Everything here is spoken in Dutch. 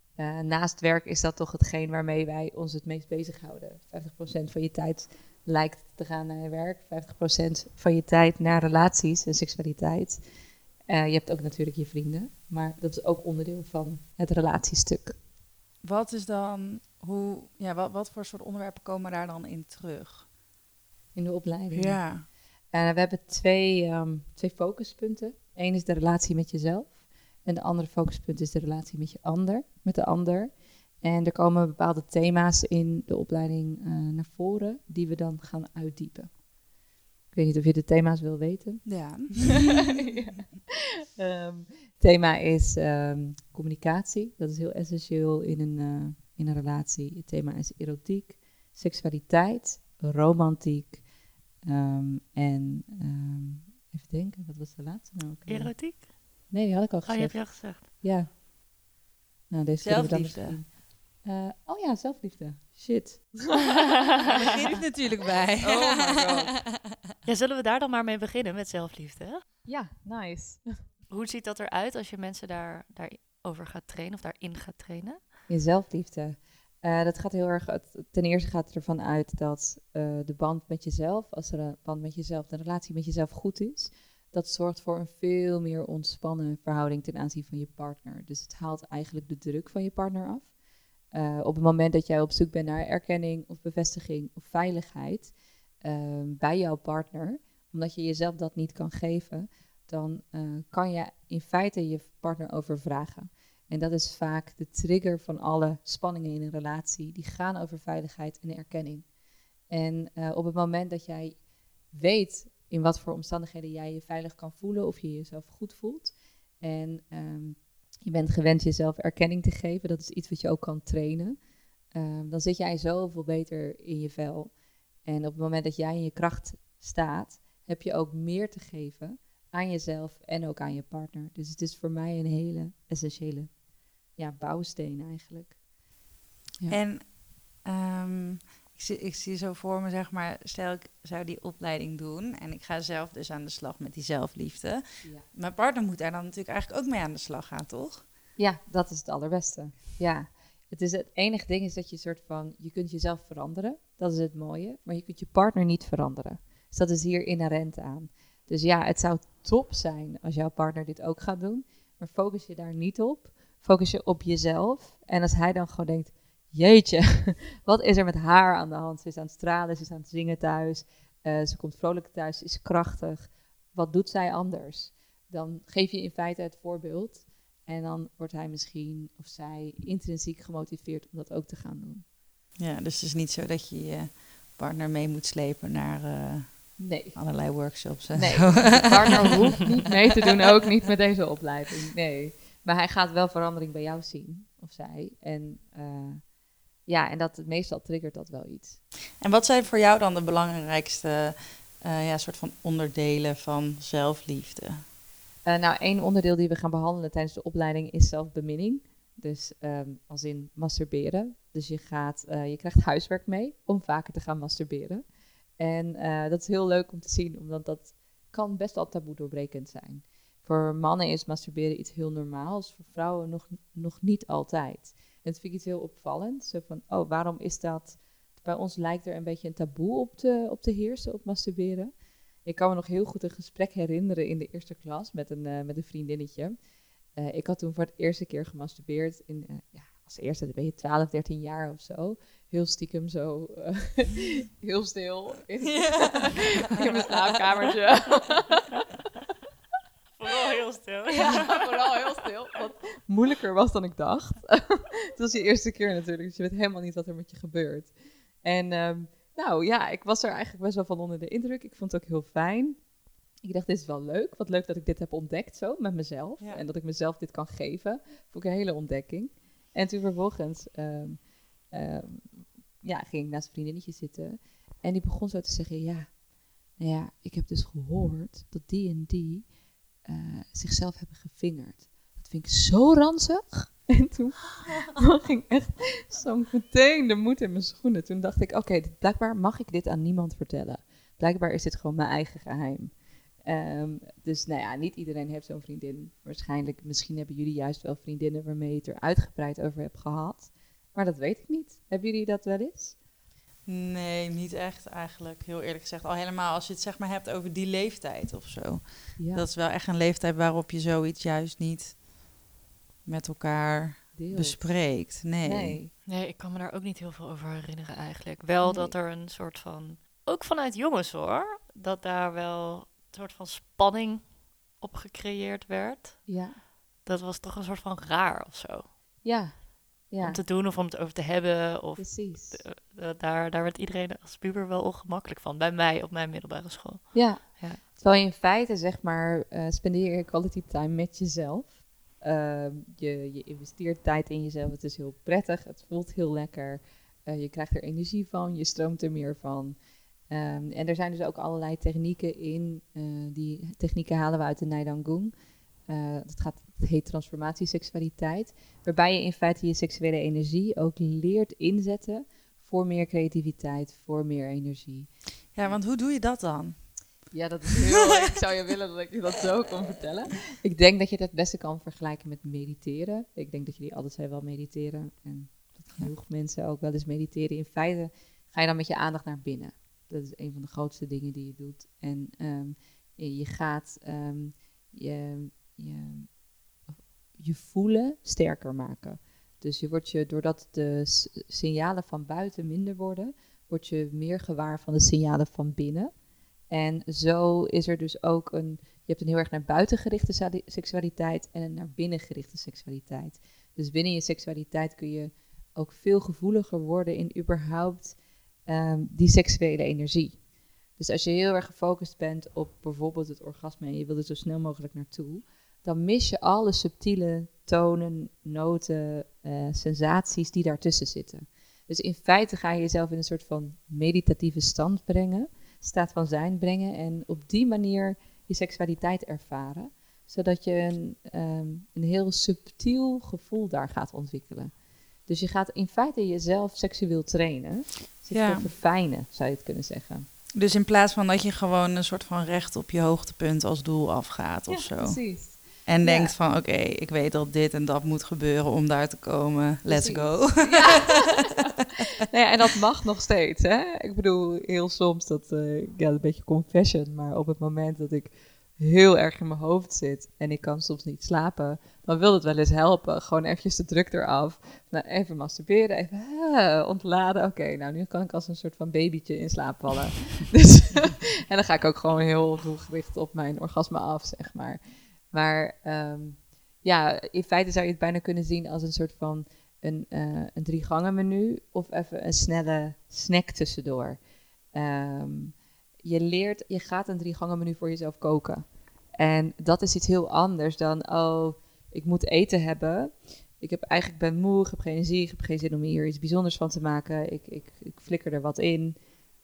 naast werk is dat toch hetgeen waarmee wij ons het meest bezighouden. 50% van je tijd lijkt te gaan naar je werk. 50% van je tijd naar relaties en seksualiteit. Uh, je hebt ook natuurlijk je vrienden, maar dat is ook onderdeel van het relatiestuk. wat is dan, hoe, ja, wat, wat voor soort onderwerpen komen daar dan in terug? In de opleiding? Ja. Uh, we hebben twee, um, twee focuspunten. Eén is de relatie met jezelf. En de andere focuspunt is de relatie met je ander, met de ander. En er komen bepaalde thema's in de opleiding uh, naar voren die we dan gaan uitdiepen. Ik weet niet of je de thema's wil weten. Ja. ja. Um, thema is um, communicatie. Dat is heel essentieel in een, uh, in een relatie. Het thema is erotiek, seksualiteit, romantiek. Um, en even denken, wat was de laatste nou ook? Erotiek? Nee, die had ik al gezegd. Oh, je hebt je al gezegd. Ja. Nou, deze Zelfliefde. Uh, oh ja, zelfliefde. Shit. Daar begin ik natuurlijk bij. Oh my god. Ja, zullen we daar dan maar mee beginnen met zelfliefde? Ja, nice. Hoe ziet dat eruit als je mensen daar, daarover gaat trainen of daarin gaat trainen? Je zelfliefde. Uh, dat gaat heel erg. Ten eerste gaat het ervan uit dat uh, de band met jezelf, als er een band met jezelf, de relatie met jezelf goed is, dat zorgt voor een veel meer ontspannen verhouding ten aanzien van je partner. Dus het haalt eigenlijk de druk van je partner af. Uh, op het moment dat jij op zoek bent naar erkenning of bevestiging of veiligheid uh, bij jouw partner, omdat je jezelf dat niet kan geven, dan uh, kan je in feite je partner overvragen. En dat is vaak de trigger van alle spanningen in een relatie. Die gaan over veiligheid en erkenning. En op het moment dat jij weet in wat voor omstandigheden jij je veilig kan voelen of je jezelf goed voelt. En um, je bent gewend jezelf erkenning te geven, dat is iets wat je ook kan trainen. Um, dan zit jij zoveel beter in je vel. En op het moment dat jij in je kracht staat, heb je ook meer te geven aan jezelf en ook aan je partner. Dus het is voor mij een hele essentiële ja, bouwsteen eigenlijk. Ja. En um, ik zie, ik zie zo voor me, zeg maar, stel ik zou die opleiding doen en ik ga zelf dus aan de slag met die zelfliefde. Ja. Mijn partner moet daar dan natuurlijk eigenlijk ook mee aan de slag gaan, toch? Ja, dat is het allerbeste. Ja, het, is het enige ding is dat je soort van, je kunt jezelf veranderen, dat is het mooie, maar je kunt je partner niet veranderen. Dus dat is hier inherent aan. Dus ja, het zou top zijn als jouw partner dit ook gaat doen, maar focus je daar niet op. Focus je op jezelf. En als hij dan gewoon denkt, jeetje, wat is er met haar aan de hand? Ze is aan het stralen, ze is aan het zingen thuis, uh, ze komt vrolijk thuis, ze is krachtig. Wat doet zij anders? Dan geef je in feite het voorbeeld en dan wordt hij misschien of zij intrinsiek gemotiveerd om dat ook te gaan doen. Ja, dus het is niet zo dat je je partner mee moet slepen naar uh, nee. allerlei workshops. Nee, partner hoeft niet mee te doen, ook niet met deze opleiding. Nee, maar hij gaat wel verandering bij jou zien, of zij. En uh, ja, en dat meestal triggert dat wel iets. En wat zijn voor jou dan de belangrijkste uh, ja, soort van onderdelen van zelfliefde? Uh, nou, één onderdeel die we gaan behandelen tijdens de opleiding is zelfbeminning. Dus um, als in masturberen. Dus je, gaat, uh, je krijgt huiswerk mee om vaker te gaan masturberen. En dat is heel leuk om te zien, omdat dat kan best wel taboe doorbrekend zijn. Voor mannen is masturberen iets heel normaals, voor vrouwen nog, nog niet altijd. En dat vind ik iets heel opvallend. Zo van, oh, waarom is dat... Bij ons lijkt er een beetje een taboe op te, op te heersen, op masturberen. Ik kan me nog heel goed een gesprek herinneren in de eerste klas met een, uh, met een vriendinnetje. Uh, ik had toen voor het eerste keer gemasturbeerd. In, uh, ja, als eerste, dan ben je 12, 13 jaar of zo. Heel stiekem zo, heel stil in, in mijn slaapkamertje. Vooral heel stil. Ja, vooral heel stil. Wat moeilijker was dan ik dacht. het was je eerste keer natuurlijk, dus je weet helemaal niet wat er met je gebeurt. En um, nou ja, ik was er eigenlijk best wel van onder de indruk. Ik vond het ook heel fijn. Ik dacht, dit is wel leuk. Wat leuk dat ik dit heb ontdekt zo met mezelf. Ja. En dat ik mezelf dit kan geven. Vond ik een hele ontdekking. En toen vervolgens um, um, ja, ging ik naast een vriendinnetje zitten. En die begon zo te zeggen, ja, nou ja, ik heb dus gehoord dat die en die uh, zichzelf hebben gevingerd. Dat vind ik zo ranzig. En toen ging echt zo meteen de moed in mijn schoenen. Toen dacht ik, oké, blijkbaar mag ik dit aan niemand vertellen. Blijkbaar is dit gewoon mijn eigen geheim. Um, dus nou ja, niet iedereen heeft zo'n vriendin. Waarschijnlijk, misschien hebben jullie juist wel vriendinnen waarmee je het er uitgebreid over hebt gehad. Maar dat weet ik niet. Hebben jullie dat wel eens? Nee, niet echt eigenlijk. Heel eerlijk gezegd. Al helemaal als je het zeg maar hebt over die leeftijd of zo. Ja. Dat is wel echt een leeftijd waarop je zoiets juist niet met elkaar deelt. bespreekt. Nee. Nee. Nee, ik kan me daar ook niet heel veel over herinneren eigenlijk. Wel Nee. dat er een soort van, ook vanuit jongens hoor, dat daar wel een soort van spanning op gecreëerd werd. Ja. Dat was toch een soort van raar of zo. Ja. Ja, Om te doen of om het over te hebben. Of precies. eh, eh, daar, daar werd iedereen als puber wel ongemakkelijk van. Bij mij op mijn middelbare school. Ja. Ja. Terwijl je in feite, zeg maar, eh, spendeer je quality time met jezelf. Ehm, je, je investeert tijd in jezelf. Het is heel prettig. Het voelt heel lekker. Eh, je krijgt er energie van. Je stroomt er meer van. Ehm, en er zijn dus ook allerlei technieken in. eh, die technieken halen we uit de Nijdangung. Eh dat, gaat, het heet transformatieseksualiteit. Waarbij je in feite je seksuele energie ook leert inzetten voor meer creativiteit, voor meer energie. Ja, want hoe doe je dat dan? Ja, dat is heel... ik zou je willen dat ik je dat zo kon vertellen. Ik denk dat je het het beste kan vergelijken met mediteren. Ik denk dat jullie altijd zijn wel mediteren. En dat genoeg mensen ook wel eens mediteren. In feite ga je dan met je aandacht naar binnen. Dat is een van de grootste dingen die je doet. En ehm, je, je gaat ehm, je, je, je voelen sterker maken. Dus je wordt je, doordat de signalen van buiten minder worden, word je meer gewaar van de signalen van binnen. En zo is er dus ook een. Je hebt een heel erg naar buiten gerichte seksualiteit en een naar binnen gerichte seksualiteit. Dus binnen je seksualiteit kun je ook veel gevoeliger worden in überhaupt ehm, die seksuele energie. Dus als je heel erg gefocust bent op bijvoorbeeld het orgasme en je wil er zo snel mogelijk naartoe, dan mis je alle subtiele tonen, noten, eh, sensaties die daartussen zitten. Dus in feite ga je jezelf in een soort van meditatieve stand brengen, staat van zijn brengen en op die manier je seksualiteit ervaren, zodat je een, ehm, een heel subtiel gevoel daar gaat ontwikkelen. Dus je gaat in feite jezelf seksueel trainen, zich Ja. te verfijnen, zou je het kunnen zeggen. Dus in plaats van dat je gewoon een soort van recht op je hoogtepunt als doel afgaat of zo. precies. En Ja. denkt van oké, ik weet dat dit en dat moet gebeuren om daar te komen. Let's go. nou ja, en dat mag nog steeds, hè? Ik bedoel, heel soms dat, eh ja, een beetje confession, maar op het moment dat ik heel erg in mijn hoofd zit en ik kan soms niet slapen, dan wil het wel eens helpen. Gewoon eventjes de druk eraf. Nou, even masturberen, even ah, ontladen. Oké, nou nu kan ik als een soort van babytje in slaap vallen. dus, en dan ga ik ook gewoon heel doelgericht op mijn orgasme af, zeg maar. Maar ehm, ja, in feite zou je het bijna kunnen zien als een soort van een, eh een drie gangen menu of even een snelle snack tussendoor. Ehm, je leert, je gaat een drie gangen menu voor jezelf koken. En dat is iets heel anders dan, oh, ik moet eten hebben. Ik heb eigenlijk ben moe, ik heb geen energie, ik heb geen zin om hier iets bijzonders van te maken. Ik, ik, ik flikker er wat in.